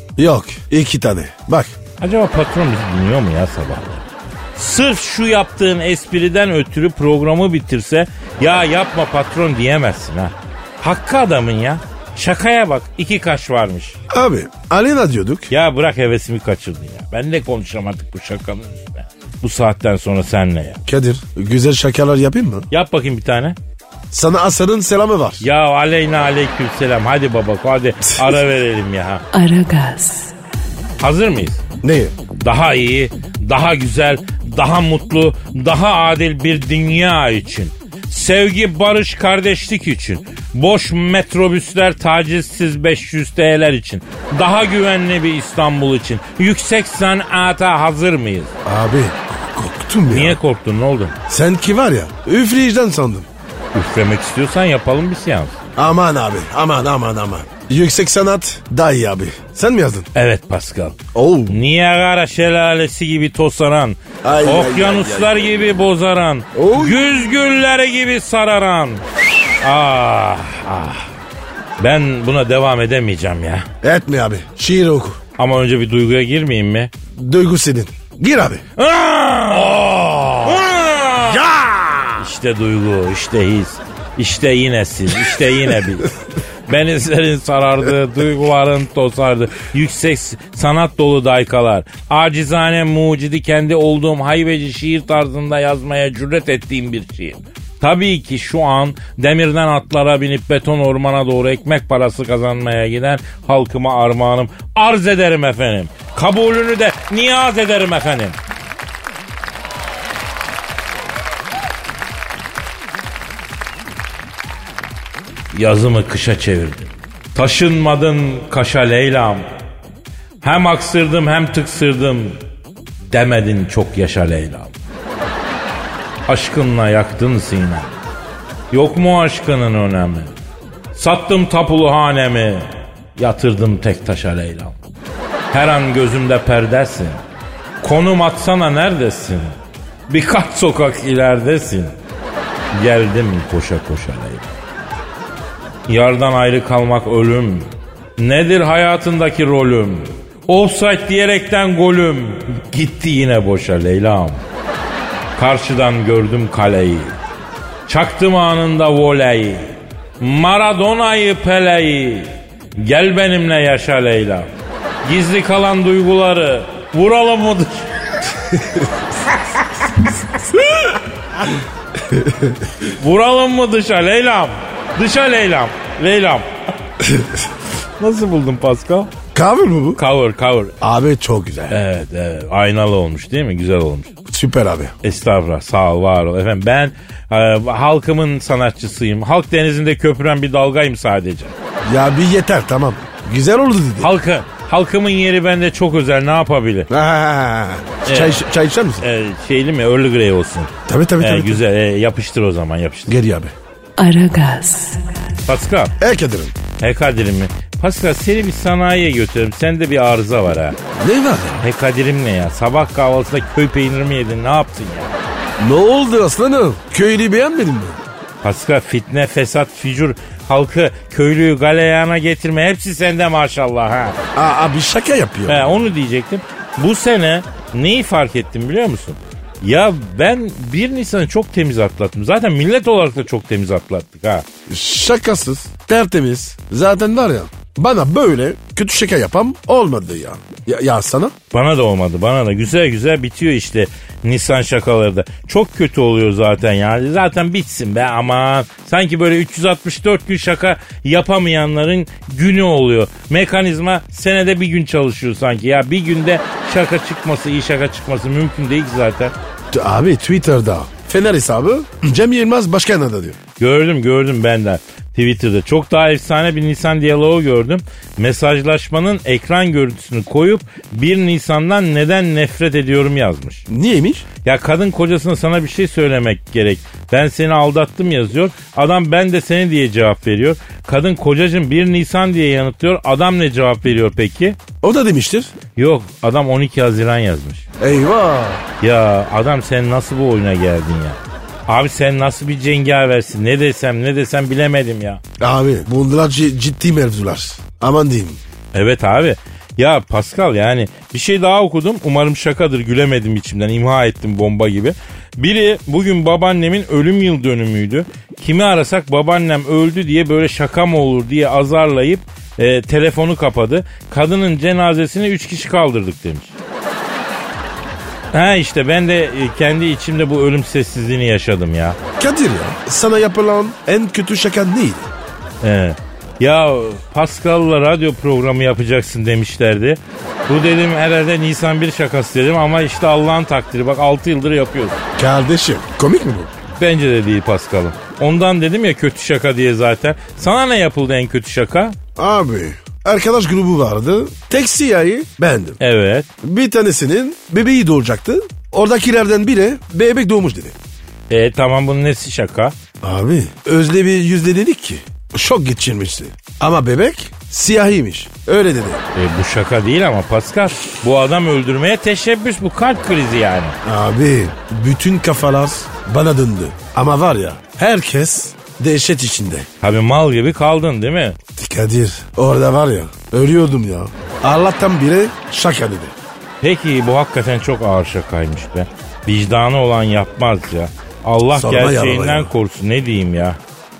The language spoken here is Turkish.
Yok iki tane. Bak Acaba patron bizi dinliyor mu ya sabahları? Sırf şu yaptığın espriden ötürü programı bitirse ya yapma patron diyemezsin ha. Hakkı adamın ya. Şakaya bak iki kaş varmış. abi Alena diyorduk. Ya bırak hevesimi kaçırdın ya. Ben de konuşacağım artık bu şakanın üstüne. Bu saatten sonra senle ya. Kadir güzel şakalar yapayım mı? Yap bakayım bir tane. Sana Asar'ın selamı var. Ya aleyna aleyküm selam. Hadi baba hadi ara verelim ya. Aragaz, Hazır mıyız? Ne? daha iyi, daha güzel, daha mutlu, daha adil bir dünya için. Sevgi, barış, kardeşlik için. Boş metrobüsler, tacizsiz 500 TL'ler için. Daha güvenli bir İstanbul için. Yüksek sanata hazır mıyız? Abi korktum ya. Niye korktun ne oldu? Sen ki var ya üfleyiciden sandım. Üflemek istiyorsan yapalım bir seans. Aman abi aman aman aman. Yüksek sanat daha iyi abi. Sen mi yazdın? Evet Pascal. Oo. Niagara şelalesi gibi tosaran, Ay, ay, okyanuslar gibi bozaran, Oy. güz gülleri gibi sararan. ah, ah. Ben buna devam edemeyeceğim ya. Etme abi. Şiir oku. Ama önce bir duyguya girmeyeyim mi? Duygu senin. Gir abi. Ah! Ah! İşte duygu, işte his. İşte yine siz, işte yine biz. Benizlerin sarardı, duyguların tosardı. Yüksek s- sanat dolu daykalar. Acizane mucidi kendi olduğum haybeci şiir tarzında yazmaya cüret ettiğim bir şiir. Tabii ki şu an demirden atlara binip beton ormana doğru ekmek parası kazanmaya giden halkıma armağanım. Arz ederim efendim. Kabulünü de niyaz ederim efendim. Yazımı kışa çevirdim. Taşınmadın kaşa Leyla'm. Hem aksırdım hem tıksırdım. Demedin çok yaşa Leyla'm. Aşkınla yaktın sinem. Yok mu aşkının önemi? Sattım tapulu hanemi. Yatırdım tek taşa Leyla'm. Her an gözümde perdesin. Konum atsana neredesin? Birkaç sokak ileridesin. Geldim koşa koşa Leyla. Yardan ayrı kalmak ölüm. Nedir hayatındaki rolüm? Offside diyerekten golüm. Gitti yine boşa Leyla'm. Karşıdan gördüm kaleyi. Çaktım anında voleyi. Maradona'yı Pele'yi. Gel benimle yaşa Leyla. Gizli kalan duyguları vuralım mı? Vuralım mı dışa Leyla'm? Dışa Leyla'm. Leyla'm. Nasıl buldun Pascal? Cover mı bu? Cover cover. Abi çok güzel. Evet evet. Aynalı olmuş değil mi? Güzel olmuş. Süper abi. Estağfurullah sağ ol var ol. Efendim ben e, halkımın sanatçısıyım. Halk denizinde köpüren bir dalgayım sadece. Ya bir yeter tamam. Güzel oldu dedi. Halkı, halkımın yeri bende çok özel ne yapabilir? Ha, Çay, çay içer misin? E, şeyli mi Earl Grey olsun. Tabii tabii E, tabii. güzel e, yapıştır o zaman yapıştır. Gel abi. Aragaz, Pascal. E Kadir'im. He Kadir'im mi? Pascal seni bir sanayiye götürürüm. Sende bir arıza var ha. Ne var ya? He Kadir'im ne ya? Sabah kahvaltısında köy peyniri mi yedin? Ne yaptın ya? Ne oldu aslanım? Köylüyü beğenmedin mi? Pascal fitne, fesat, fücur, halkı, köylüyü galeyana getirme. Hepsi sende maşallah ha. Aa, abi şaka yapıyor. He, onu diyecektim. Bu sene neyi fark ettim biliyor musun? Ya ben 1 Nisan'ı çok temiz atlattım. Zaten millet olarak da çok temiz atlattık ha. Şakasız, tertemiz. Zaten var ya bana böyle kötü şaka yapam olmadı ya. Ya, ya sana? Bana da olmadı bana da güzel güzel bitiyor işte Nisan şakaları da. Çok kötü oluyor zaten yani zaten bitsin be aman. Sanki böyle 364 gün şaka yapamayanların günü oluyor. Mekanizma senede bir gün çalışıyor sanki ya bir günde şaka çıkması iyi şaka çıkması mümkün değil ki zaten. T- Abi Twitter'da Fener hesabı Cem Yılmaz başkan adı diyor. Gördüm gördüm ben de Twitter'da. Çok daha efsane bir Nisan diyaloğu gördüm. Mesajlaşmanın ekran görüntüsünü koyup 1 Nisan'dan neden nefret ediyorum yazmış. Niyeymiş? Ya kadın kocasına sana bir şey söylemek gerek. Ben seni aldattım yazıyor. Adam ben de seni diye cevap veriyor. Kadın kocacım 1 Nisan diye yanıtlıyor. Adam ne cevap veriyor peki? O da demiştir. Yok adam 12 Haziran yazmış. Eyvah. Ya adam sen nasıl bu oyuna geldin ya? Abi sen nasıl bir cengaversin? Ne desem ne desem bilemedim ya. Abi bunlar ci- ciddi mevzular. Aman diyeyim. Evet abi. Ya Pascal yani bir şey daha okudum. Umarım şakadır gülemedim içimden. imha ettim bomba gibi. Biri bugün babaannemin ölüm yıl dönümüydü. Kimi arasak babaannem öldü diye böyle şaka mı olur diye azarlayıp e, telefonu kapadı. Kadının cenazesini 3 kişi kaldırdık demiş. Ha işte ben de e, kendi içimde bu ölüm sessizliğini yaşadım ya. Kadir ya sana yapılan en kötü şaka neydi? He. Ya Pascal'la radyo programı yapacaksın demişlerdi. Bu dedim herhalde Nisan 1 şakası dedim ama işte Allah'ın takdiri. Bak 6 yıldır yapıyoruz. Kardeşim komik mi bu? Bence de değil Pascal'ım. Ondan dedim ya kötü şaka diye zaten. Sana ne yapıldı en kötü şaka? Abi arkadaş grubu vardı. Tek siyahı bendim. Evet. Bir tanesinin bebeği doğacaktı. Oradakilerden biri bebek doğmuş dedi. E tamam bunun nesi şaka? Abi Özlem'i yüzde dedik ki şok geçirmişti. Ama bebek siyahiymiş. Öyle dedi. E, bu şaka değil ama Pascal. Bu adam öldürmeye teşebbüs bu kalp krizi yani. Abi bütün kafalar bana döndü. Ama var ya herkes dehşet içinde. Tabii mal gibi kaldın değil mi? Kadir orada var ya ölüyordum ya. Allah'tan biri şaka dedi. Peki bu hakikaten çok ağır şakaymış be. Vicdanı olan yapmaz ya. Allah Sorma gerçeğinden yaralaya. korusun ne diyeyim ya.